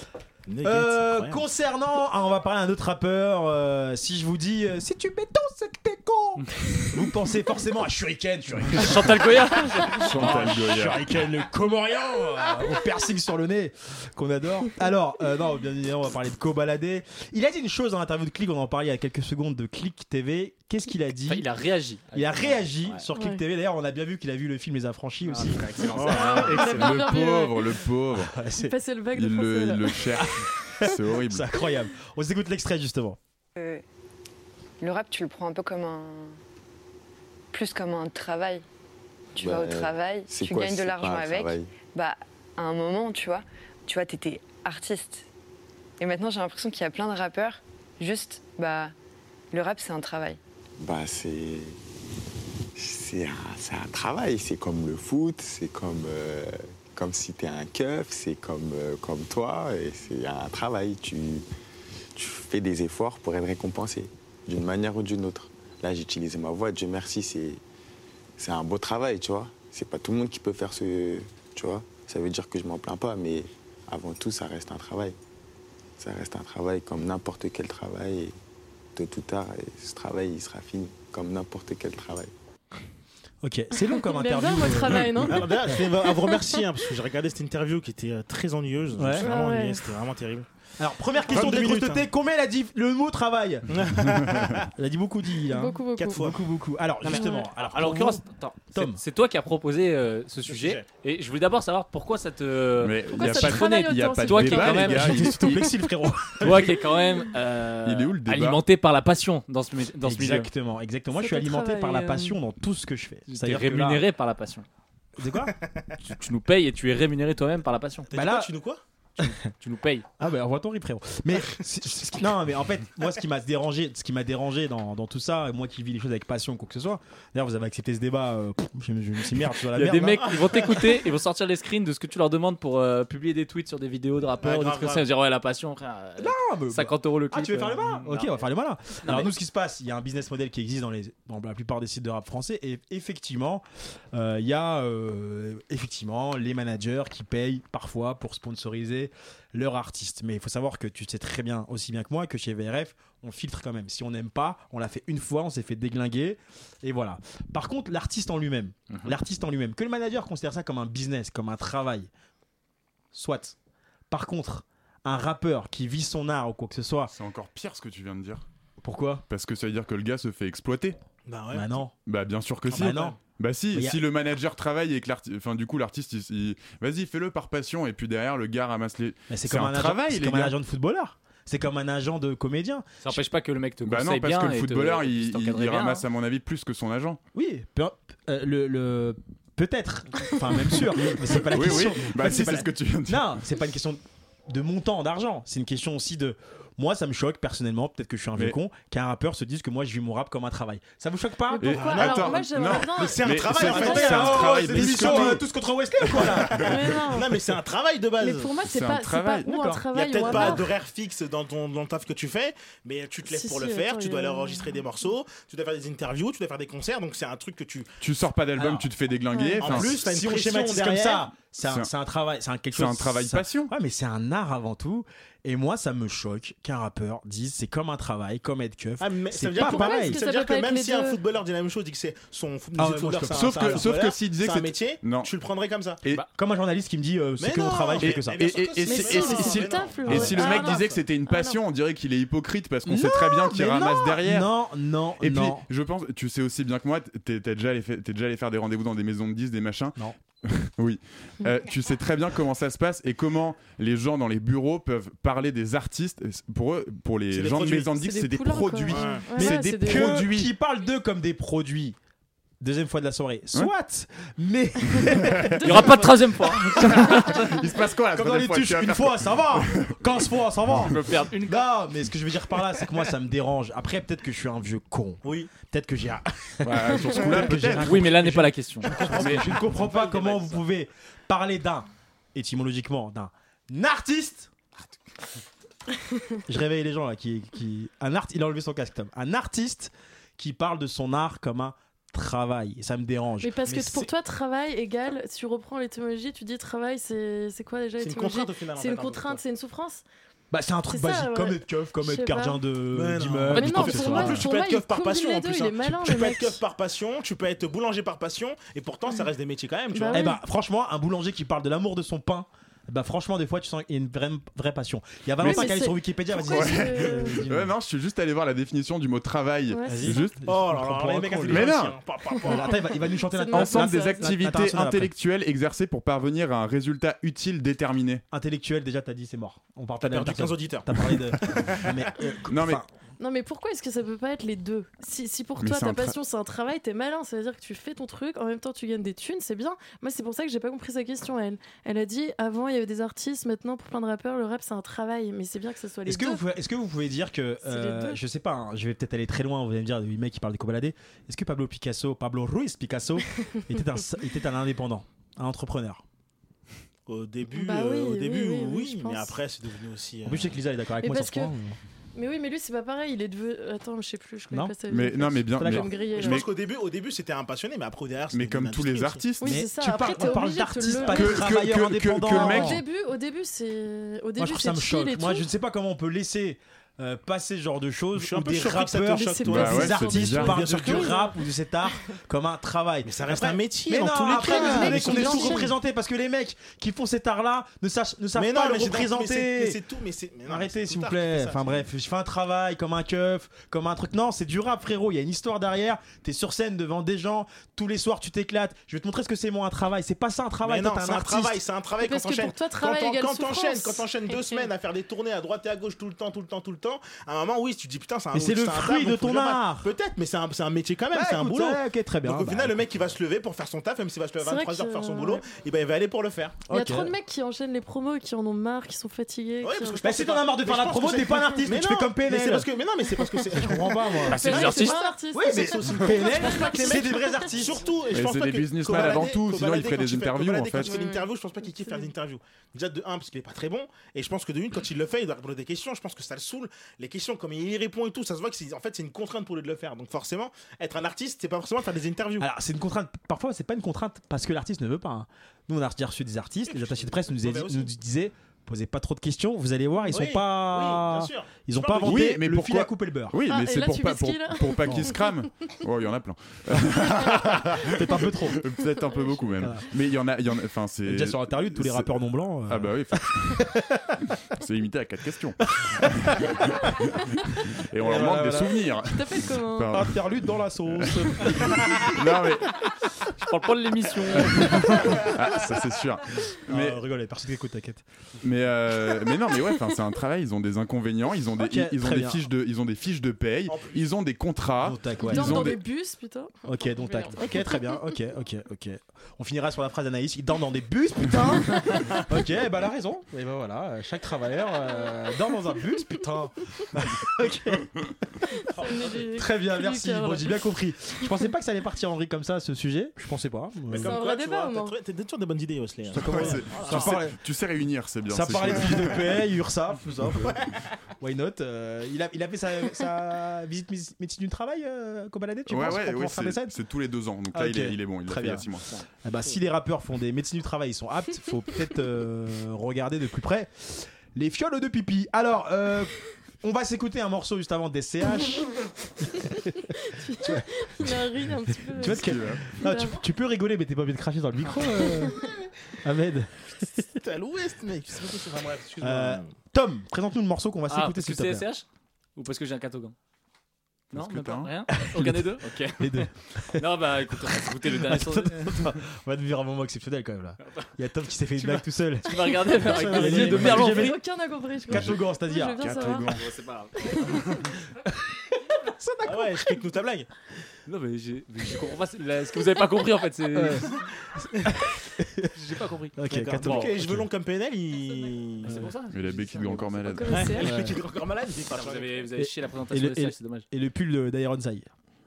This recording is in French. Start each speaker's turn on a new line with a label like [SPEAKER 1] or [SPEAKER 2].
[SPEAKER 1] Nuggets,
[SPEAKER 2] Euh,
[SPEAKER 1] incroyable.
[SPEAKER 2] Concernant, ah, on va parler à un autre rappeur, euh, si je vous dis euh, si tu mets ton c'est que t'es con Vous pensez forcément
[SPEAKER 1] Ah,
[SPEAKER 2] à Shuriken, Shuriken,
[SPEAKER 3] Chantal Goya
[SPEAKER 4] Chantal Goya.
[SPEAKER 2] Shuriken le Comorian euh, au piercing sur le nez qu'on adore. Alors, euh, non, bien évidemment, on va parler de Kobalade. Il a dit une chose dans l'interview de Click, on en parlait il y a quelques secondes de Click TV. Qu'est-ce qu'il a dit
[SPEAKER 3] Enfin, Il a réagi.
[SPEAKER 2] Il a réagi sur Click
[SPEAKER 5] Ouais.
[SPEAKER 2] TV. D'ailleurs, on a bien vu qu'il a vu le film Les
[SPEAKER 3] Ah,
[SPEAKER 2] Affranchis aussi.
[SPEAKER 4] Oh,
[SPEAKER 5] bien
[SPEAKER 4] excellent. Le
[SPEAKER 5] vu, ouais.
[SPEAKER 4] pauvre, le pauvre.
[SPEAKER 2] Ouais, c'est-
[SPEAKER 5] Passer le bac de
[SPEAKER 4] Il
[SPEAKER 5] français.
[SPEAKER 4] le,
[SPEAKER 5] là.
[SPEAKER 4] il le cherche. C'est horrible.
[SPEAKER 2] c'est incroyable. On s'écoute l'extrait justement.
[SPEAKER 6] Euh, Le rap, tu le prends un peu comme un. plus comme un travail. Tu
[SPEAKER 7] Bah,
[SPEAKER 6] vas au travail,
[SPEAKER 7] C'est
[SPEAKER 6] tu
[SPEAKER 7] quoi,
[SPEAKER 6] gagnes de
[SPEAKER 7] c'est
[SPEAKER 6] l'argent
[SPEAKER 7] pas un
[SPEAKER 6] avec.
[SPEAKER 7] travail
[SPEAKER 6] Bah, à un moment, tu vois, tu vois, t'étais artiste. Et maintenant, j'ai l'impression qu'il y a plein de rappeurs, juste, bah, le rap, c'est un travail.
[SPEAKER 7] Bah, c'est. C'est un, c'est un travail. C'est comme le foot, c'est comme. euh, comme si t'es un keuf, c'est comme, euh, comme toi, et c'est un travail. Tu, tu fais des efforts pour être récompensé, d'une manière ou d'une autre. Là, j'ai utilisé ma voix, Dieu merci, c'est. C'est un beau travail, tu vois. C'est pas tout le monde qui peut faire ce. Tu vois Ça veut dire que je m'en plains pas, mais avant tout, ça reste un travail. Ça reste un travail comme n'importe quel travail. et tôt ou tard, et ce travail, il sera fini, comme n'importe quel travail.
[SPEAKER 2] Ok, c'est long comme
[SPEAKER 5] Il aime
[SPEAKER 2] interview. Ah, bah,
[SPEAKER 5] bien, moi, le travail, non
[SPEAKER 1] Alors, d'ailleurs, euh, Ah, bah, je tenais à vous remercier hein, parce que j'ai regardé cette interview qui était euh, très ennuyeuse. Je me suis
[SPEAKER 2] Ouais.
[SPEAKER 1] vraiment
[SPEAKER 5] Ah ouais.
[SPEAKER 1] ennuyé, c'était vraiment terrible.
[SPEAKER 2] Alors première question de
[SPEAKER 1] Vingt-deux minutes, hein.
[SPEAKER 2] grossièreté, combien elle a dit le mot travail Elle a dit beaucoup dit. Hein.
[SPEAKER 5] Beaucoup, beaucoup.
[SPEAKER 1] Quatre fois.
[SPEAKER 2] beaucoup, beaucoup. Alors
[SPEAKER 3] Non, mais-
[SPEAKER 2] justement,
[SPEAKER 5] Ouais.
[SPEAKER 2] alors
[SPEAKER 3] En
[SPEAKER 2] pour
[SPEAKER 3] l'occurrence,
[SPEAKER 2] vous-
[SPEAKER 3] attends,
[SPEAKER 2] Tom.
[SPEAKER 3] c'est- c'est toi qui as proposé euh, ce sujet.
[SPEAKER 1] sujet.
[SPEAKER 3] Et je voulais d'abord savoir pourquoi ça te.
[SPEAKER 4] Mais il
[SPEAKER 5] Pourquoi
[SPEAKER 4] n'y a
[SPEAKER 5] ça
[SPEAKER 4] pas
[SPEAKER 5] te
[SPEAKER 4] de
[SPEAKER 5] travaille
[SPEAKER 4] il y a
[SPEAKER 5] autant,
[SPEAKER 4] pas
[SPEAKER 5] c'est
[SPEAKER 4] de
[SPEAKER 3] toi qui
[SPEAKER 4] débat,
[SPEAKER 3] as quand
[SPEAKER 4] les
[SPEAKER 3] même-
[SPEAKER 4] gars.
[SPEAKER 2] j'étais sous ton plexi, le frérot.
[SPEAKER 3] Toi qui est quand même euh,
[SPEAKER 4] Il est où, le débat
[SPEAKER 3] alimenté par la passion dans ce, mi- dans ce milieu.
[SPEAKER 2] exactement, exactement. Moi, je
[SPEAKER 5] Ça
[SPEAKER 2] suis
[SPEAKER 5] te
[SPEAKER 2] alimenté par la
[SPEAKER 5] travaille, euh,
[SPEAKER 2] passion dans tout ce que je fais.
[SPEAKER 3] Tu es
[SPEAKER 2] C'est-à-dire que là-
[SPEAKER 3] rémunéré par la passion.
[SPEAKER 2] C'est quoi
[SPEAKER 3] Tu, tu nous payes et tu es rémunéré toi-même par la passion.
[SPEAKER 1] T'as
[SPEAKER 2] Bah
[SPEAKER 1] dit
[SPEAKER 2] là-
[SPEAKER 1] quoi, tu nous quoi
[SPEAKER 3] Tu nous payes.
[SPEAKER 2] Ah bah envoie ton rip frérot. Mais c'est- c'est- ce qui- non mais en fait moi ce qui m'a dérangé, ce qui m'a dérangé dans, dans tout ça, et moi qui vis les choses avec passion quoi que ce soit. D'ailleurs vous avez accepté ce débat, euh, pff, je me je me suis merde, tu vois la
[SPEAKER 3] Il y a
[SPEAKER 2] merde. hein.
[SPEAKER 3] des
[SPEAKER 2] là.
[SPEAKER 3] mecs, ils vont t'écouter, ils vont sortir les screens de ce que tu leur demandes pour euh, publier des tweets sur des vidéos de rappeurs
[SPEAKER 1] Ouais,
[SPEAKER 3] ou des
[SPEAKER 1] grave,
[SPEAKER 3] trucs comme ça.
[SPEAKER 1] grave.
[SPEAKER 3] Ils vont dire ouais la passion, frère. euh,
[SPEAKER 2] Ah, mais-
[SPEAKER 3] 50 euros le clip.
[SPEAKER 2] Ah, tu veux faire le malin
[SPEAKER 3] euh,
[SPEAKER 2] Ok,
[SPEAKER 3] non,
[SPEAKER 2] on va faire le malin.
[SPEAKER 3] Non,
[SPEAKER 2] Alors,
[SPEAKER 3] mais-
[SPEAKER 2] nous, ce qui se passe, il y a un business model qui existe dans, les, dans la plupart des sites de rap français. Et effectivement, euh, il y a euh, effectivement les managers qui payent parfois pour sponsoriser leurs artistes. Mais il faut savoir que tu sais très bien, aussi bien que moi, que chez VRF, on filtre quand même. Si on n'aime pas, on l'a fait une fois, on s'est fait déglinguer. Et voilà. Par contre, l'artiste en lui-même,
[SPEAKER 4] Mhm.
[SPEAKER 2] l'artiste en lui-même, que le manager considère ça comme un business, comme un travail, soit. Par contre, un rappeur qui vit son art ou quoi que ce soit,
[SPEAKER 4] C'est encore pire ce que tu viens de dire.
[SPEAKER 2] pourquoi
[SPEAKER 4] Parce que ça veut dire que le gars se fait exploiter.
[SPEAKER 1] Bah ouais.
[SPEAKER 2] Bah non.
[SPEAKER 4] Bah bien sûr que si.
[SPEAKER 2] bah non.
[SPEAKER 4] Bah si,
[SPEAKER 2] Mais y a-
[SPEAKER 4] si le manager travaille et que l'artiste, enfin du coup l'artiste, il, il- vas-y fais-le par passion et puis derrière le gars ramasse les.
[SPEAKER 2] Mais c'est
[SPEAKER 4] C'est
[SPEAKER 2] comme
[SPEAKER 4] un
[SPEAKER 2] un, agent-
[SPEAKER 4] travail,
[SPEAKER 2] c'est
[SPEAKER 4] les
[SPEAKER 2] comme un
[SPEAKER 4] gars.
[SPEAKER 2] agent de footballeur. C'est comme un agent de comédien.
[SPEAKER 3] Ça n'empêche pas que le mec te
[SPEAKER 4] Bah
[SPEAKER 3] conseille
[SPEAKER 4] non parce
[SPEAKER 3] bien
[SPEAKER 4] que le
[SPEAKER 3] et te-
[SPEAKER 4] footballeur
[SPEAKER 3] te-
[SPEAKER 4] il, il
[SPEAKER 3] t'encadrer bien,
[SPEAKER 4] ramasse
[SPEAKER 3] hein.
[SPEAKER 4] à mon avis plus que son agent.
[SPEAKER 2] Oui. Pe- euh, le, le- peut-être. Enfin même sûr. mais c'est pas la
[SPEAKER 4] oui oui.
[SPEAKER 2] question.
[SPEAKER 4] Bah
[SPEAKER 2] c'est
[SPEAKER 4] si
[SPEAKER 2] pas
[SPEAKER 4] c'est
[SPEAKER 2] la-
[SPEAKER 4] ce que tu viens de dire.
[SPEAKER 2] Non, c'est pas une question de montant d'argent. C'est une question aussi de. Moi, ça me choque personnellement. Peut-être que je suis un vieux
[SPEAKER 4] Mais-
[SPEAKER 2] con. Qu'un rappeur se dise que moi, je vis mon rap comme un travail. Ça vous choque pas
[SPEAKER 5] Mais
[SPEAKER 4] Et-
[SPEAKER 5] pourquoi
[SPEAKER 4] attends,
[SPEAKER 5] Alors, moi, j'aimerais
[SPEAKER 4] non,
[SPEAKER 5] bien.
[SPEAKER 1] Mais c'est un
[SPEAKER 4] Mais
[SPEAKER 1] travail.
[SPEAKER 4] c'est- euh,
[SPEAKER 1] en fait,
[SPEAKER 2] hein.
[SPEAKER 4] attendez,
[SPEAKER 1] c'est un
[SPEAKER 4] alors,
[SPEAKER 1] travail.
[SPEAKER 4] travail, mais surtout-
[SPEAKER 2] tous contre Wesley ou quoi là
[SPEAKER 5] Mais non.
[SPEAKER 1] Non mais c'est un travail de base.
[SPEAKER 5] Mais pour moi, c'est
[SPEAKER 4] C'est un
[SPEAKER 5] pas, c'est pas
[SPEAKER 4] travail.
[SPEAKER 5] ou un
[SPEAKER 1] Il
[SPEAKER 2] D'accord.
[SPEAKER 1] n'y a
[SPEAKER 5] travail ou
[SPEAKER 1] peut-être
[SPEAKER 5] un
[SPEAKER 1] pas
[SPEAKER 5] art.
[SPEAKER 1] d'horaire fixe dans, ton, dans le taf que tu fais, mais tu te lèves
[SPEAKER 5] Si,
[SPEAKER 1] pour
[SPEAKER 5] si,
[SPEAKER 1] le faire,
[SPEAKER 5] attends,
[SPEAKER 1] tu
[SPEAKER 5] il y
[SPEAKER 1] dois
[SPEAKER 5] a-
[SPEAKER 1] aller enregistrer des morceaux, tu dois faire des interviews, tu dois faire des concerts, donc c'est un truc que tu.
[SPEAKER 4] Tu sors pas d'album,
[SPEAKER 2] Alors.
[SPEAKER 4] tu te fais déglinguer.
[SPEAKER 5] Ouais.
[SPEAKER 1] En
[SPEAKER 4] enfin,
[SPEAKER 1] plus, t'as une
[SPEAKER 2] Si on
[SPEAKER 1] pression
[SPEAKER 2] schématise comme
[SPEAKER 1] derrière.
[SPEAKER 2] ça, C'est un,
[SPEAKER 4] C'est un-
[SPEAKER 2] c'est un travail, c'est un quelque
[SPEAKER 4] C'est
[SPEAKER 2] chose.
[SPEAKER 4] un travail
[SPEAKER 2] ça-
[SPEAKER 4] passion.
[SPEAKER 2] Ouais, mais c'est un art avant tout. Et moi, ça me choque qu'un rappeur dise c'est comme un travail, comme être keuf.
[SPEAKER 1] Ah, mais
[SPEAKER 2] C'est
[SPEAKER 1] ça veut dire
[SPEAKER 2] pas
[SPEAKER 1] que-
[SPEAKER 2] pareil.
[SPEAKER 1] Ça veut dire
[SPEAKER 5] peut pas
[SPEAKER 1] que
[SPEAKER 5] être
[SPEAKER 1] même
[SPEAKER 5] les
[SPEAKER 1] si un
[SPEAKER 5] deux.
[SPEAKER 1] footballeur dit la même chose, dit que c'est son foot-
[SPEAKER 2] Ah ouais,
[SPEAKER 1] musique
[SPEAKER 2] moi, je
[SPEAKER 1] footballeur, c'est un-
[SPEAKER 4] Sauf
[SPEAKER 1] c'est
[SPEAKER 4] que-
[SPEAKER 1] un
[SPEAKER 4] sauf
[SPEAKER 1] footballeur,
[SPEAKER 4] que s'il disait
[SPEAKER 1] c'est
[SPEAKER 4] que
[SPEAKER 1] un
[SPEAKER 4] c'était-
[SPEAKER 1] métier,
[SPEAKER 4] Non.
[SPEAKER 1] tu le prendrais comme ça.
[SPEAKER 4] Et-
[SPEAKER 1] Bah,
[SPEAKER 2] Comme un journaliste qui me dit
[SPEAKER 4] Ah,
[SPEAKER 2] euh, c'est
[SPEAKER 1] Mais
[SPEAKER 2] que mon
[SPEAKER 1] non.
[SPEAKER 2] travail, je fais
[SPEAKER 1] Et-
[SPEAKER 2] que ça.
[SPEAKER 1] et-
[SPEAKER 4] Et, et- et
[SPEAKER 1] Mais
[SPEAKER 4] si,
[SPEAKER 1] c'est
[SPEAKER 4] et
[SPEAKER 1] ça,
[SPEAKER 4] si- si-
[SPEAKER 1] mais non.
[SPEAKER 4] et si le
[SPEAKER 5] Ah,
[SPEAKER 4] mec
[SPEAKER 5] non.
[SPEAKER 4] disait que c'était une
[SPEAKER 5] Ah, non.
[SPEAKER 4] passion, on dirait qu'il est hypocrite parce qu'on
[SPEAKER 2] Non,
[SPEAKER 4] sait très bien qu'il
[SPEAKER 2] mais
[SPEAKER 4] ramasse
[SPEAKER 2] non,
[SPEAKER 4] derrière.
[SPEAKER 2] Non, non,
[SPEAKER 4] Et
[SPEAKER 2] non.
[SPEAKER 4] puis, je pense, tu sais aussi bien que moi, t'es t'es déjà, allé fa- t'es déjà allé faire des rendez-vous dans des maisons de 10, des machins.
[SPEAKER 2] Non.
[SPEAKER 4] oui. Euh, tu sais très bien comment ça se passe et comment les gens dans les bureaux peuvent parler des artistes. Pour eux, pour
[SPEAKER 1] C'est
[SPEAKER 4] les
[SPEAKER 1] des
[SPEAKER 4] gens de
[SPEAKER 1] produits.
[SPEAKER 4] maisons de 10, c'est des
[SPEAKER 5] poulains, quoi.
[SPEAKER 4] produits.
[SPEAKER 1] Ouais.
[SPEAKER 5] Ouais,
[SPEAKER 4] C'est
[SPEAKER 5] ouais,
[SPEAKER 4] des
[SPEAKER 2] Que-
[SPEAKER 4] produits.
[SPEAKER 2] qui parle d'eux comme des produits. Deuxième fois de la soirée. Soit, mais
[SPEAKER 3] Il n'y aura pas de troisième fois.
[SPEAKER 4] Il se passe quoi la
[SPEAKER 2] comme dans
[SPEAKER 4] troisième
[SPEAKER 2] les
[SPEAKER 4] fois que
[SPEAKER 2] tuches,
[SPEAKER 4] tu vas
[SPEAKER 2] une
[SPEAKER 4] faire-
[SPEAKER 2] fois ça va, 15 fois ça va.
[SPEAKER 3] Je peux perdre une.
[SPEAKER 2] Non, mais ce que je veux dire par là, c'est que moi ça me dérange. Après, peut-être que je suis un vieux con.
[SPEAKER 1] Oui.
[SPEAKER 2] Peut-être que j'ai.
[SPEAKER 4] Ouais, sur ce coup-là,
[SPEAKER 2] peut-être que j'ai
[SPEAKER 4] peut-être.
[SPEAKER 2] rien
[SPEAKER 3] Oui, mais là n'est pas la question.
[SPEAKER 2] Mais je ne comprends pas
[SPEAKER 1] pas
[SPEAKER 2] comment
[SPEAKER 1] le
[SPEAKER 2] vous
[SPEAKER 1] débat,
[SPEAKER 2] pouvez parler d'un, étymologiquement, d'un artiste. Je réveille les gens là qui, qui un art, il a enlevé son casque Tom. Un artiste qui parle de son art comme un travail et ça me dérange.
[SPEAKER 5] Mais parce
[SPEAKER 1] Mais
[SPEAKER 5] que pour
[SPEAKER 1] c'est-
[SPEAKER 5] toi, travail égale, tu reprends l'étymologie, tu dis travail, c'est c'est quoi déjà
[SPEAKER 1] C'est une
[SPEAKER 5] l'étymologie
[SPEAKER 1] contrainte au final. en
[SPEAKER 5] C'est
[SPEAKER 1] fait,
[SPEAKER 5] une
[SPEAKER 1] un peu,
[SPEAKER 5] contrainte, c'est une souffrance.
[SPEAKER 2] Bah c'est un truc
[SPEAKER 5] C'est ça,
[SPEAKER 2] basique
[SPEAKER 5] ouais.
[SPEAKER 2] comme être keuf, comme
[SPEAKER 5] Je
[SPEAKER 2] être
[SPEAKER 5] sais
[SPEAKER 2] gardien
[SPEAKER 1] Mais
[SPEAKER 2] de
[SPEAKER 1] non.
[SPEAKER 2] d'immeuble. ou
[SPEAKER 5] Mais non,
[SPEAKER 2] quoi que ce
[SPEAKER 5] pour
[SPEAKER 2] soit.
[SPEAKER 1] En
[SPEAKER 5] moi-
[SPEAKER 1] plus, tu peux être
[SPEAKER 5] il
[SPEAKER 1] keuf par
[SPEAKER 5] combine
[SPEAKER 1] passion
[SPEAKER 5] les
[SPEAKER 1] en
[SPEAKER 5] deux,
[SPEAKER 1] plus.
[SPEAKER 5] il
[SPEAKER 1] hein.
[SPEAKER 5] est malin,
[SPEAKER 1] Tu
[SPEAKER 5] le
[SPEAKER 1] peux être
[SPEAKER 5] mec.
[SPEAKER 1] keuf par passion, tu peux être boulanger par passion, et pourtant ça reste des métiers quand même, tu
[SPEAKER 5] Bah
[SPEAKER 1] vois.
[SPEAKER 5] ouais.
[SPEAKER 2] Eh bah franchement, un boulanger qui parle de l'amour de son pain, bah franchement des fois tu sens qu'il y a une vraie, vraie passion. Il y a Valentin
[SPEAKER 5] Mais
[SPEAKER 2] qui est
[SPEAKER 5] c'est-
[SPEAKER 2] sur Wikipédia, vas-y. Euh,
[SPEAKER 5] Pourquoi je-
[SPEAKER 2] Vas-y.
[SPEAKER 4] Ouais, non, je suis juste allé voir la définition du mot travail.
[SPEAKER 5] Ouais,
[SPEAKER 2] Vas-y.
[SPEAKER 4] Juste.
[SPEAKER 1] Oh là
[SPEAKER 2] Je
[SPEAKER 1] là,
[SPEAKER 2] comprends
[SPEAKER 1] les mecs, c'est
[SPEAKER 2] pas trop,
[SPEAKER 1] des
[SPEAKER 4] les
[SPEAKER 1] magiciens.
[SPEAKER 4] gars.
[SPEAKER 1] Pa, pa, pa.
[SPEAKER 2] Attends, il va, il va nous chanter la
[SPEAKER 5] C'est de la-
[SPEAKER 4] Ensemble
[SPEAKER 5] ça,
[SPEAKER 4] des
[SPEAKER 5] ça,
[SPEAKER 4] activités
[SPEAKER 2] l'international après.
[SPEAKER 4] intellectuelles exercées pour parvenir à un résultat utile déterminé.
[SPEAKER 2] intellectuel déjà t'as dit c'est mort. On parle pas
[SPEAKER 1] T'as
[SPEAKER 2] de la même
[SPEAKER 1] perdu 15
[SPEAKER 2] personne.
[SPEAKER 1] auditeurs.
[SPEAKER 2] T'as parlé de. mais, euh,
[SPEAKER 4] Non, mais-
[SPEAKER 2] enfin,
[SPEAKER 5] Non, mais pourquoi est-ce que ça peut pas être les deux si, si pour
[SPEAKER 4] Mais
[SPEAKER 5] toi
[SPEAKER 4] c'est un
[SPEAKER 5] ta
[SPEAKER 4] tra-
[SPEAKER 5] passion c'est un travail, t'es malin, ça veut dire que tu fais ton truc, en même temps tu gagnes des thunes, c'est bien. Moi c'est pour ça que j'ai pas compris sa question. Elle, elle a dit avant il y avait des artistes, maintenant pour plein de rappeurs le rap c'est un travail, mais c'est bien que ce soit les
[SPEAKER 2] Est-ce que,
[SPEAKER 5] deux.
[SPEAKER 2] vous pouvez- est-ce que vous pouvez dire que.
[SPEAKER 5] C'est les
[SPEAKER 2] euh,
[SPEAKER 5] deux.
[SPEAKER 2] je sais pas, hein, je vais peut-être aller très loin, vous allez me dire, oui, mec, qui parle de cobaladé. Est-ce que Pablo Picasso, Pablo Ruiz Picasso, était, un, était un indépendant, un entrepreneur
[SPEAKER 1] Au début,
[SPEAKER 5] Bah oui,
[SPEAKER 1] euh, au
[SPEAKER 5] oui,
[SPEAKER 1] début,
[SPEAKER 5] oui,
[SPEAKER 1] oui,
[SPEAKER 5] oui, je
[SPEAKER 1] mais
[SPEAKER 5] pense.
[SPEAKER 1] après c'est devenu aussi.
[SPEAKER 2] En plus, je sais que Lisa est d'accord avec
[SPEAKER 5] Mais
[SPEAKER 2] moi
[SPEAKER 5] parce
[SPEAKER 2] sur ce
[SPEAKER 5] que-
[SPEAKER 2] point.
[SPEAKER 5] Mais oui, mais lui c'est pas pareil, il est devenu. Attends, je sais plus, je connais
[SPEAKER 2] Non.
[SPEAKER 5] pas sa vie.
[SPEAKER 4] Mais, non, mais bien.
[SPEAKER 2] Faudra
[SPEAKER 4] mais-
[SPEAKER 5] Je vais me griller,
[SPEAKER 1] Je
[SPEAKER 5] là.
[SPEAKER 1] pense qu'au début, au début c'était un passionné, mais après derrière. c'est
[SPEAKER 4] mais
[SPEAKER 1] devenu
[SPEAKER 4] comme
[SPEAKER 1] une
[SPEAKER 4] tous les
[SPEAKER 1] industrie aussi.
[SPEAKER 4] artistes.
[SPEAKER 5] Oui,
[SPEAKER 2] mais
[SPEAKER 5] c'est ça.
[SPEAKER 2] tu
[SPEAKER 5] Après,
[SPEAKER 2] parles,
[SPEAKER 5] t'es
[SPEAKER 2] on parle
[SPEAKER 5] obligé de te
[SPEAKER 2] d'artiste,
[SPEAKER 5] le-
[SPEAKER 2] pas
[SPEAKER 4] Que-
[SPEAKER 2] de
[SPEAKER 4] que-
[SPEAKER 2] travailleur
[SPEAKER 4] que- que- que le
[SPEAKER 2] indépendant.
[SPEAKER 4] mec-
[SPEAKER 5] Au début, au début c'est. Au début,
[SPEAKER 2] Moi, je trouve ça
[SPEAKER 5] c'est
[SPEAKER 2] me
[SPEAKER 5] chill
[SPEAKER 2] choque.
[SPEAKER 5] et
[SPEAKER 2] Moi,
[SPEAKER 5] tout.
[SPEAKER 2] je ne sais pas comment on peut laisser euh, passer ce genre de choses
[SPEAKER 1] Je suis un
[SPEAKER 2] où
[SPEAKER 1] peu
[SPEAKER 2] des
[SPEAKER 1] surpris que ça te Ah
[SPEAKER 2] rappeurs
[SPEAKER 5] choque,
[SPEAKER 2] ou
[SPEAKER 5] toi.
[SPEAKER 2] des
[SPEAKER 5] Ouais, ouais, c'est
[SPEAKER 2] artistes
[SPEAKER 4] bizarre.
[SPEAKER 2] parlent
[SPEAKER 1] Bien sûr
[SPEAKER 2] du
[SPEAKER 1] que oui.
[SPEAKER 2] rap ou de cet art comme un travail.
[SPEAKER 1] Mais ça reste un métier
[SPEAKER 2] Mais
[SPEAKER 1] dans
[SPEAKER 2] non,
[SPEAKER 1] tous les
[SPEAKER 2] après,
[SPEAKER 1] cas.
[SPEAKER 2] vous voulez
[SPEAKER 5] Mais
[SPEAKER 2] qu'on
[SPEAKER 5] qui
[SPEAKER 2] est
[SPEAKER 5] l'enchaîne.
[SPEAKER 2] sous-représenté parce que les mecs qui font cet art-là ne, sachent- ne savent
[SPEAKER 1] mais non,
[SPEAKER 2] pas
[SPEAKER 1] mais
[SPEAKER 2] le
[SPEAKER 1] j'ai- mais c'est- mais
[SPEAKER 2] représenter.
[SPEAKER 1] c'est tout, mais c'est. mais non,
[SPEAKER 2] Arrêtez
[SPEAKER 1] mais c'est
[SPEAKER 2] s'il
[SPEAKER 1] tout
[SPEAKER 2] vous
[SPEAKER 1] tard, c'est
[SPEAKER 2] plaît.
[SPEAKER 1] ça,
[SPEAKER 2] Enfin
[SPEAKER 1] c'est-
[SPEAKER 2] bref, je fais un travail comme un keuf, comme un truc. Non, c'est du rap frérot, il y a une histoire derrière. T'es sur scène devant des gens, tous les soirs tu t'éclates. Je vais te montrer ce que c'est moi un travail. C'est pas ça un travail,
[SPEAKER 1] Mais non,
[SPEAKER 2] toi, t'es
[SPEAKER 1] c'est
[SPEAKER 2] un
[SPEAKER 1] un
[SPEAKER 2] artiste.
[SPEAKER 1] travail, c'est un travail
[SPEAKER 5] Mais
[SPEAKER 1] quand
[SPEAKER 5] parce que
[SPEAKER 1] t'enchaînes.
[SPEAKER 5] pour toi,
[SPEAKER 1] Quand
[SPEAKER 5] travail
[SPEAKER 1] t'en-
[SPEAKER 5] égale
[SPEAKER 1] quand t'enchaînes,
[SPEAKER 5] souffrance.
[SPEAKER 1] quand t'enchaînes deux semaines à faire des tournées à droite et à gauche tout le temps, tout le temps, tout le temps, à un moment, oui, tu te dis putain, c'est un
[SPEAKER 2] Mais c'est le
[SPEAKER 1] un
[SPEAKER 2] fruit
[SPEAKER 1] taf,
[SPEAKER 2] de
[SPEAKER 1] donc faut
[SPEAKER 2] ton
[SPEAKER 1] que je le fasse.
[SPEAKER 2] art.
[SPEAKER 1] Peut-être, mais c'est un, c'est un métier quand même,
[SPEAKER 2] Ouais,
[SPEAKER 1] c'est un
[SPEAKER 2] écoute,
[SPEAKER 1] boulot.
[SPEAKER 2] ouais, ok, très bien.
[SPEAKER 1] Donc au
[SPEAKER 2] Bah,
[SPEAKER 1] final, le mec, il va se lever pour faire son taf, même s'il va se lever
[SPEAKER 5] C'est
[SPEAKER 1] à
[SPEAKER 5] vrai
[SPEAKER 1] 23h
[SPEAKER 5] que
[SPEAKER 1] faire son
[SPEAKER 5] c'est-
[SPEAKER 1] boulot, et ben il va aller pour le faire.
[SPEAKER 5] Il y a
[SPEAKER 2] Ok.
[SPEAKER 5] trop de mecs qui enchaînent les promos, qui en ont marre, qui sont
[SPEAKER 1] Ouais,
[SPEAKER 5] fatigués. qui-
[SPEAKER 1] parce que je
[SPEAKER 2] Bah,
[SPEAKER 1] pense
[SPEAKER 2] si
[SPEAKER 1] que
[SPEAKER 2] t'en
[SPEAKER 1] c'est-
[SPEAKER 2] as marre de
[SPEAKER 1] mais
[SPEAKER 2] faire
[SPEAKER 1] je
[SPEAKER 2] la
[SPEAKER 1] pense
[SPEAKER 2] promo,
[SPEAKER 1] que
[SPEAKER 2] t'es
[SPEAKER 1] c'est-
[SPEAKER 2] pas un artiste,
[SPEAKER 1] Mais
[SPEAKER 2] tu
[SPEAKER 1] non,
[SPEAKER 2] fais comme
[SPEAKER 1] Mais c'est
[SPEAKER 2] PNL.
[SPEAKER 1] parce que, mais non, mais c'est parce que c'est.
[SPEAKER 2] Je comprends pas moi.
[SPEAKER 3] Bah, c'est
[SPEAKER 5] vrai
[SPEAKER 3] des
[SPEAKER 5] que
[SPEAKER 3] artistes.
[SPEAKER 5] pas un artiste.
[SPEAKER 2] Oui, mais
[SPEAKER 1] c'est aussi-
[SPEAKER 2] PNL,
[SPEAKER 1] les
[SPEAKER 2] c'est
[SPEAKER 1] mecs-
[SPEAKER 2] des vrais artistes.
[SPEAKER 1] Surtout, et je
[SPEAKER 4] Mais
[SPEAKER 1] pense
[SPEAKER 4] c'est
[SPEAKER 1] pas
[SPEAKER 4] des
[SPEAKER 1] que
[SPEAKER 4] businessmen
[SPEAKER 1] Kobalade-
[SPEAKER 4] avant tout, sinon
[SPEAKER 1] Kobalade,
[SPEAKER 4] ils feraient
[SPEAKER 1] quand
[SPEAKER 4] des
[SPEAKER 1] il fait-
[SPEAKER 4] interviews,
[SPEAKER 1] Kobalade,
[SPEAKER 4] en
[SPEAKER 1] quand
[SPEAKER 4] fait.
[SPEAKER 1] il fait l'interview, je pense pas qu'il kiffe faire des interviews. Déjà de un parce qu'il est pas très bon et je pense que de une quand il le fait, il doit répondre à des questions, je pense que ça le saoule. Les questions comme il y répond et tout, ça se voit que c'est en fait c'est une contrainte pour lui de le faire. Donc forcément, être un artiste, c'est pas forcément faire des interviews.
[SPEAKER 2] Alors, Ah, c'est une contrainte. Parfois, c'est pas une contrainte parce que l'artiste ne veut pas. hein. Nous, on a déjà reçu des artistes. Les attachés de presse nous, a dit-
[SPEAKER 1] Mauvais bah, aussi.
[SPEAKER 2] nous disaient posez pas trop de questions. Vous allez voir, ils sont
[SPEAKER 1] Oui, oui,
[SPEAKER 2] pas.
[SPEAKER 1] bien sûr.
[SPEAKER 2] ils ont
[SPEAKER 1] Je
[SPEAKER 2] pas
[SPEAKER 1] parle de-
[SPEAKER 2] inventé
[SPEAKER 4] Oui, mais
[SPEAKER 2] le fil
[SPEAKER 4] pourquoi-
[SPEAKER 2] à couper le beurre.
[SPEAKER 4] Oui,
[SPEAKER 5] Ah,
[SPEAKER 4] mais
[SPEAKER 5] et
[SPEAKER 4] c'est
[SPEAKER 5] là,
[SPEAKER 4] pour
[SPEAKER 5] tu
[SPEAKER 4] pas,
[SPEAKER 5] vis ce
[SPEAKER 4] pour,
[SPEAKER 5] qu'il a.
[SPEAKER 4] pour pas qu'ils se crament. Oh, il y en a plein.
[SPEAKER 2] Peut-être un peu trop.
[SPEAKER 4] Euh, Peut-être un peu beaucoup même.
[SPEAKER 2] Voilà.
[SPEAKER 4] Mais il y en a, il y en a. Enfin, c'est.
[SPEAKER 2] Déjà sur l'interview, tous les
[SPEAKER 4] c'est-
[SPEAKER 2] rappeurs non blancs. euh,
[SPEAKER 4] Ah bah oui. enfin, c'est limité à quatre questions. Et on leur
[SPEAKER 2] Voilà,
[SPEAKER 4] manque des
[SPEAKER 2] voilà.
[SPEAKER 4] souvenirs.
[SPEAKER 5] Tu t'appelles comment
[SPEAKER 4] Enfin,
[SPEAKER 2] Interlude dans la sauce.
[SPEAKER 4] non mais
[SPEAKER 3] Je parle pas de l'émission.
[SPEAKER 2] Euh,
[SPEAKER 4] ah, ça c'est sûr. Mais
[SPEAKER 2] mais rigolez, personne t'écoute, t'inquiète.
[SPEAKER 4] Mais, euh, mais non, mais ouais, 'fin, c'est un travail. Ils ont des inconvénients, ils ont des,
[SPEAKER 2] Ok,
[SPEAKER 4] ils, ils ont
[SPEAKER 2] très
[SPEAKER 4] des
[SPEAKER 2] bien.
[SPEAKER 4] fiches de, ils ont des fiches de paye, ils ont des contrats.
[SPEAKER 2] Donc, tac,
[SPEAKER 5] Ils
[SPEAKER 2] ouais.
[SPEAKER 4] Ils
[SPEAKER 5] dorment
[SPEAKER 4] ont
[SPEAKER 5] dans
[SPEAKER 4] des-
[SPEAKER 5] des bus, putain.
[SPEAKER 2] Ok, donc tac. Ok, très bien. Ok, ok, ok. On finira sur la phrase d'Anaïs. Ils dorment dans des bus, putain. ok, bah elle a raison. Et bah voilà, euh, chaque travail d'ailleurs, euh, dans, dans un bus, putain. Ok. Très bien, merci.
[SPEAKER 5] Lucas,
[SPEAKER 2] Bon,
[SPEAKER 5] ouais.
[SPEAKER 2] j'ai bien compris. Je pensais pas que ça allait partir en riz comme ça, ce sujet. Je pensais pas.
[SPEAKER 1] Mais
[SPEAKER 2] Euh,
[SPEAKER 5] ça
[SPEAKER 1] comme
[SPEAKER 5] aura
[SPEAKER 1] quoi, tu
[SPEAKER 5] débat,
[SPEAKER 1] vois,
[SPEAKER 5] au
[SPEAKER 1] t'as
[SPEAKER 5] moins.
[SPEAKER 1] trouvé- t'as toujours des bonnes idées, Wesley. hein.
[SPEAKER 2] comment-
[SPEAKER 4] Ouais, c'est-
[SPEAKER 2] ça
[SPEAKER 4] tu,
[SPEAKER 2] parlait-
[SPEAKER 4] sais, tu sais réunir, c'est bien.
[SPEAKER 2] ça
[SPEAKER 4] c'est
[SPEAKER 2] parlait de
[SPEAKER 4] cool.
[SPEAKER 2] fiche de paix, URSAF, tout ça. Why not euh, il, a, il a fait sa, sa visite mé- médecine du travail, euh, Cobaladé, tu
[SPEAKER 4] Ouais,
[SPEAKER 2] penses,
[SPEAKER 4] ouais,
[SPEAKER 2] pour
[SPEAKER 4] ouais,
[SPEAKER 2] pouvoir faire des
[SPEAKER 4] c'est
[SPEAKER 2] scènes
[SPEAKER 4] c'est tous les deux ans. Donc
[SPEAKER 2] Ah,
[SPEAKER 4] là, il,
[SPEAKER 2] ok.
[SPEAKER 4] est, il est bon. Il l'a
[SPEAKER 2] Très
[SPEAKER 4] fait il y a
[SPEAKER 2] bien.
[SPEAKER 4] six mois.
[SPEAKER 2] Ah bah, si les rappeurs font des médecines du travail, ils sont aptes, faut peut-être euh, regarder de plus près les fioles de pipi. Alors, euh, on va s'écouter un morceau juste avant des CH.
[SPEAKER 5] Il a ri un petit peu.
[SPEAKER 2] tu, vois ce qu'elle-
[SPEAKER 4] hein.
[SPEAKER 2] Ah, tu, tu peux rigoler, mais t'es pas obligé de cracher dans le micro, euh, Ahmed.
[SPEAKER 1] T'es à l'ouest, mec. C'est pas possible. Enfin, bref, excuse-moi.
[SPEAKER 2] Euh, Tom, présente-nous le morceau qu'on va
[SPEAKER 3] Ah,
[SPEAKER 2] s'écouter,
[SPEAKER 3] parce que
[SPEAKER 2] s'il te plaît.
[SPEAKER 3] c'est SCH Ou parce que j'ai un cat au gant Non,
[SPEAKER 4] Parce que
[SPEAKER 3] même
[SPEAKER 4] t'as
[SPEAKER 3] pas,
[SPEAKER 4] un-
[SPEAKER 3] rien Aucun des deux Ok.
[SPEAKER 2] Les deux.
[SPEAKER 3] Non, bah écoute, on va s'écouter le dernier son.
[SPEAKER 2] Attends, attends, attends. On va vivre un moment exceptionnel quand même là. Il y a Tom qui s'est fait une blague tout seul.
[SPEAKER 3] Tu vas regarder avec
[SPEAKER 2] Personne
[SPEAKER 3] des
[SPEAKER 2] n'a
[SPEAKER 3] yeux de
[SPEAKER 2] dit.
[SPEAKER 3] Merlon.
[SPEAKER 2] Jamais-
[SPEAKER 5] Aucun n'a compris, je crois.
[SPEAKER 2] Quatre gants,
[SPEAKER 5] Moi,
[SPEAKER 2] c'est-à-dire.
[SPEAKER 5] je veux bien savoir.
[SPEAKER 3] Bon, c'est pas grave.
[SPEAKER 1] Ah ouais, explique-nous ta blague.
[SPEAKER 3] Non, mais j'ai- mais je comprends pas c'est- la- ce que vous avez pas compris en fait. c'est-
[SPEAKER 2] Ouais.
[SPEAKER 3] J'ai pas compris.
[SPEAKER 2] Ok,
[SPEAKER 1] D'accord.
[SPEAKER 2] quatre
[SPEAKER 1] Bon,
[SPEAKER 2] gants.
[SPEAKER 1] ok, je veux long comme PNL, il.
[SPEAKER 3] Mais C'est pour ça.
[SPEAKER 4] Mais la béquille de encore malade.
[SPEAKER 5] Comme le CH.
[SPEAKER 1] Il est encore malade, il est
[SPEAKER 3] Putain, Vous
[SPEAKER 1] parti.
[SPEAKER 3] avez, vous
[SPEAKER 2] Et-
[SPEAKER 3] avez chié la présentation
[SPEAKER 2] et le-
[SPEAKER 3] de
[SPEAKER 2] et le-
[SPEAKER 3] SCH, c'est dommage.
[SPEAKER 2] Et le pull de- d'Ironside.